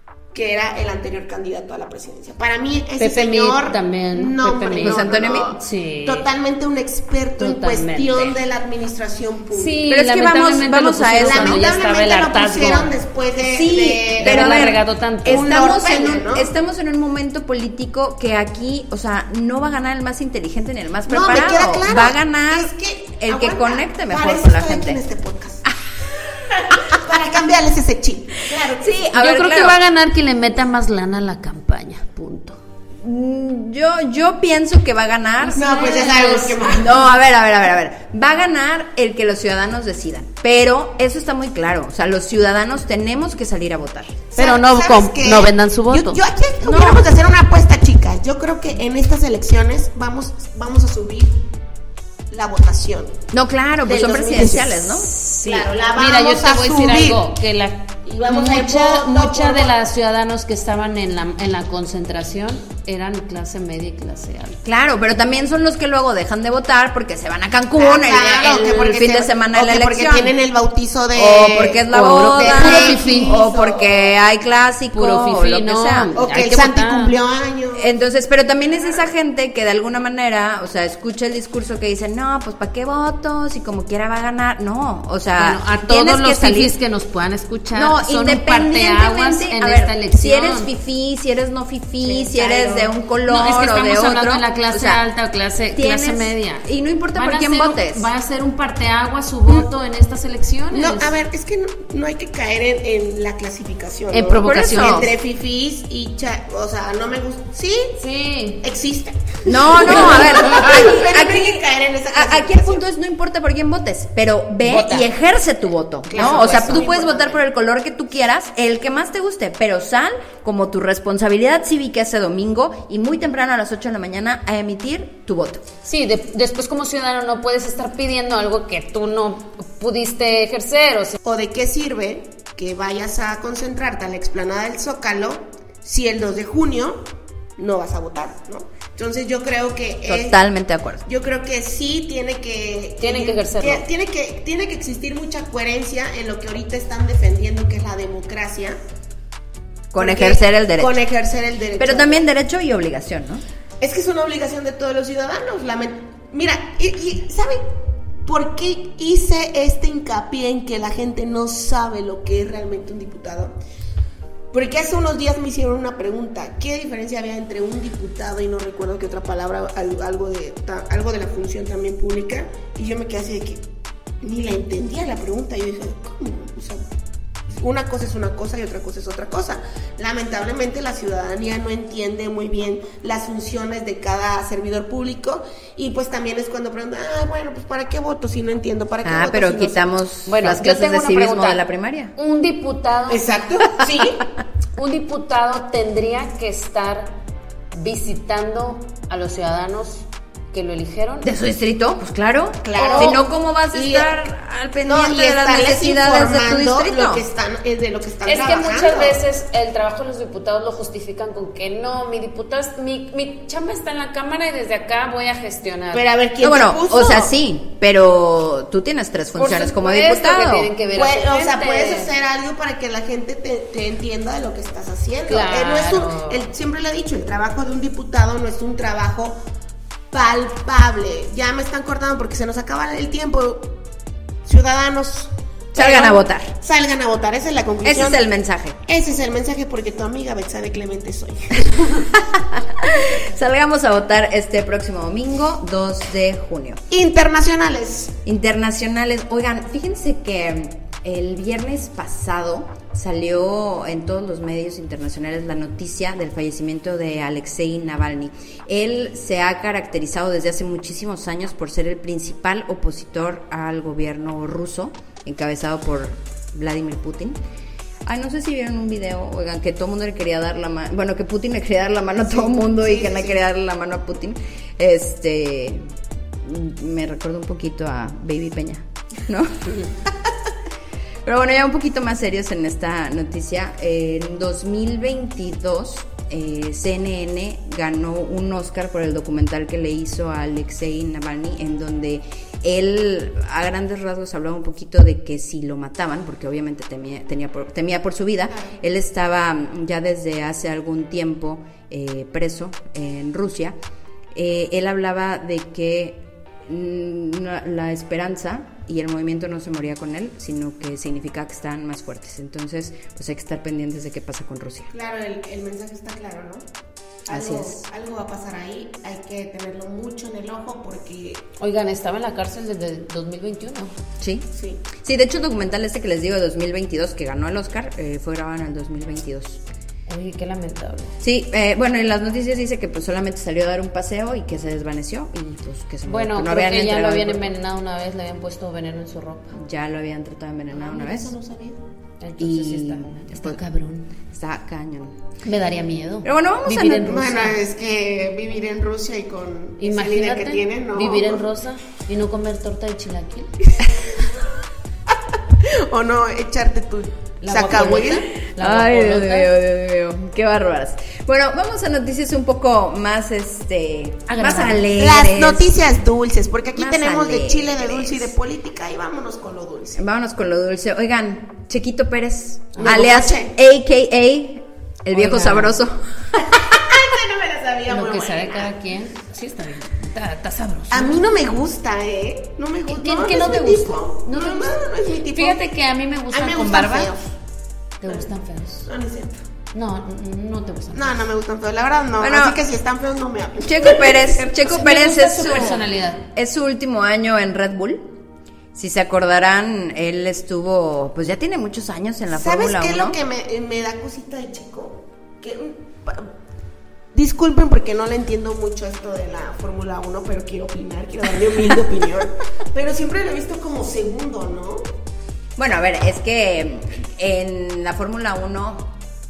que era el anterior candidato a la presidencia. Para mí, ese Pepe Meade señor. también, Pepe No, hombre, Meade. no, José Antonio no, no. Meade. Sí. Totalmente un experto en Totalmente. cuestión de la administración pública. Sí, Pero es que vamos- lamentablemente vamos lo a pusieron eso, ¿no? cuando ya estaba Lamentablemente el lo hartazgo. pusieron después de. Sí, de- pero Pero a la ver, regadó tanto. Un Estamos Lord en, un, Peña, ¿no? estamos en un momento político que aquí, o sea, no va a ganar el más inteligente ni el más No, preparado. me queda claro. Va a ganar Es que, el que aguanta, conecte para mejor eso con la estoy aquí gente. en este podcast. para cambiarles ese chip. Claro. que Sí, a Yo ver, creo que claro. va a ganar quien le meta más lana a la campaña. Punto. Mm, Yo, yo pienso que va a ganar. No, pues ya sabemos que más. No, a ver, a ver, a ver, a ver. Va a ganar el que los ciudadanos decidan. Pero eso está muy claro. O sea, los ciudadanos tenemos que salir a votar. Pero no ¿Sabes com- qué? no vendan su Yo- voto. Yo, aquí No. hubiéramos de hacer una apuesta, chicas. Yo creo que en estas elecciones vamos, vamos a subir la votación. No, claro, pues Del son 2016. presidenciales, ¿no? Claro, la Mira, yo vamos te a voy a decir subir. algo, que la Y vamos a ir mucha, voto mucha por de voto. las ciudadanos que estaban en la, en la concentración eran clase media y clase alta. Claro, pero también son los que luego dejan de votar porque se van a Cancún Ah, el- claro, el, que porque fin se- de semana de o la que elección. Porque tienen el bautizo de. o porque es la o boda, de eh, puro fifí. o porque hay clásico, Puro fifí, o lo que Eh, no. sea. O Hay que el que Santi votar. cumplió años. Entonces, pero también es esa gente que de alguna manera, o sea, escucha el discurso que dice, no, pues ¿para qué voto? Si como quiera va a ganar. No, o sea, Bueno, a tienes todos los salir- fifís que nos puedan escuchar. No, son un parteaguas independientemente, en a esta ver, elección. si eres fifí, si eres no fifí, Sí, si eres de claro. un color no, es que o estamos de hablando otro, de la clase o sea, alta o clase, tienes- clase media. y no importa Van por a quién ser un- votes. Va a ser un parteaguas su voto en estas elecciones. No, a ver, es que no, no hay que caer en, en la clasificación. En ¿no? provocación. Por eso. Entre fifís y cha- o sea, no me gusta. Sí, Sí. existe. No, no, a ver. Pero no Aquí, hay que caer en esa a- aquí el clasificación. punto es no importa por quién votes, pero ve Vota. y ejerce tu voto, Claro, ¿no? O sea, pues, tú muy puedes votar importante. por el color que tú quieras, el que más te guste, pero sal como tu responsabilidad cívica ese domingo y muy temprano a las 8 de la mañana a emitir tu voto. Sí, de- después como ciudadano no puedes estar pidiendo algo que tú no pudiste ejercer, o sea, ¿O de qué sirve que vayas a concentrarte a la explanada del Zócalo si el 2 de junio no vas a votar, ¿no? Entonces yo creo que... es- Totalmente de acuerdo. yo creo que sí tiene que... Tienen que ejercerlo. tie- Tiene que, tiene que existir mucha coherencia en lo que ahorita están defendiendo, que es la democracia. Con Porque- ejercer el derecho. Con ejercer el derecho. Pero también derecho y obligación, ¿no? Es que es una obligación de todos los ciudadanos. lamen- Mira, y, y, ¿saben por qué hice este hincapié en que la gente no sabe lo que es realmente un diputado? Porque hace unos días me hicieron una pregunta, ¿qué diferencia había entre un diputado y no recuerdo qué otra palabra, al- algo de, ta- algo de la función también pública? Y yo me quedé así de que ni la entendía la pregunta. Yo dije, ¿cómo? O sea, una cosa es una cosa y otra cosa es otra cosa. Lamentablemente la ciudadanía no entiende muy bien las funciones de cada servidor público y pues también es cuando preguntan, ah, bueno, pues ¿para qué voto si no entiendo? ¿Para qué Ah, voto si pero no sé?" quitamos bueno, las yo clases tengo de una civismo pregunta. de la primaria. Un diputado, Exacto, sí. un diputado tendría que estar visitando a los ciudadanos que lo eligieron. ¿De su distrito? Pues claro. Claro. Si no, ¿cómo vas a Y- eh, estar al pendiente y de las estarles necesidades de tu informando distrito? Lo que están, eh, de lo que están Es que trabajando. muchas veces el trabajo de los diputados lo justifican con que no, mi diputado, es- mi, mi chamba está en la Cámara y desde acá voy a gestionar. Pero a ver, ¿quién No, bueno, te puso? o sea, sí, pero tú tienes tres Por funciones como supuesto diputado. que tienen que ver a Puede- su Pues, o sea, gente. puedes hacer algo para que la gente te, te entienda de lo que estás haciendo. Claro. Eh, no es un- el- siempre lo he dicho, el trabajo de un diputado no es un trabajo palpable. Ya me están cortando porque se nos acaba el tiempo. Ciudadanos. Salgan pero- a votar. Salgan a votar, esa es la Ese conclusión. es el mensaje. Ese es el mensaje porque tu amiga Betsabe Clemente soy. Salgamos a votar este próximo domingo, 2 de junio. Internacionales. Internacionales, oigan, fíjense que mm, el viernes pasado salió en todos los medios internacionales la noticia del fallecimiento de Alexei Navalny. Él se ha caracterizado desde hace muchísimos años por ser el principal opositor al gobierno ruso, encabezado por Vladimir Putin. Ay, no sé si vieron un video, oigan, que todo el mundo le quería dar la mano, bueno, que Putin le quería dar la mano a todo el mundo y que le quería dar la mano a Putin. Este, mm, me recuerda un poquito a Baby Peña, ¿no? Pero bueno, ya un poquito más serios en esta noticia. En 2022, eh, CNN ganó un Oscar por el documental que le hizo a Alexei Navalny, en donde él a grandes rasgos hablaba un poquito de que si lo mataban, porque obviamente temía, tenía por, temía por su vida, él estaba mm, ya desde hace algún tiempo eh, preso en Rusia. Eh, él hablaba de que Mm, no, la esperanza y el movimiento no se moría con él, sino que significa que están más fuertes. Entonces, pues hay que estar pendientes de qué pasa con Rusia. Claro, el, el mensaje está claro, ¿no? Así Algo- es. Algo va a pasar ahí, hay que tenerlo mucho en el ojo porque Oigan, estaba en la cárcel desde el 2021. ¿Sí? sí. Sí, de hecho el documental este que les digo de 2022, que ganó el Oscar, eh, fue grabado en el 2022. Oye, qué lamentable. Sí, eh, bueno, en las noticias dice que pues solamente salió a dar un paseo y que se desvaneció y pues que se murió, Bueno, que creo que ya lo entregado el habían cuerpo. envenenado una vez, le habían puesto veneno en su ropa. Ya lo habían tratado de envenenar ¿Ah, una vez. Eso no sabía. Entonces Y sí está, pues, está cabrón. Está cañón. Me daría miedo. Pero bueno, vamos a vivir no- en Rusia. Bueno, es que vivir en Rusia y con esa vida Imagínate que tienen, ¿no? vivir en Rosa y no comer torta de chilaquil. O no echarte tu La sacahuil. guajolota, la Ay, Dios mío, guajolota. Dios mío, qué bárbaras. Bueno, vamos a noticias un poco más, este, Agradables. más alegres. Las noticias dulces, porque aquí Más tenemos de chile, de alegres. dulce y de política y vámonos con lo dulce. Vámonos con lo dulce. Oigan, Chequito Pérez, No, alias Che. AKA, el viejo Oigan. sabroso. Esa no me la sabía, Lo muy que buena. sabe cada quien. Sí, está bien. Está, está sabroso. A mí no me gusta, ¿eh? No me gusta. ¿Qué- qué no es te mi gusta? tipo. ¿No No, te no, gusta? no es mi tipo. Fíjate que a mí me a gustan mí me con gustan barba. feos. Te gustan feos. No, no es cierto. No, no te gustan. No, no me gustan feos, la verdad no. Bueno. Así que si están feos no me hablen. Checo Pérez, Checo Me Pérez gusta es su personalidad. Es su último año en Red Bull. Si se acordarán, él estuvo, pues ya tiene muchos años en la ¿Sabes Fórmula 1. qué es lo que me, me da cosita de Checo? Que, mm, pa- disculpen porque no le entiendo mucho esto de la Fórmula 1, pero quiero opinar, quiero dar mi humilde opinión. Pero siempre lo he visto como segundo, ¿no? Bueno, a ver, es que en la Fórmula 1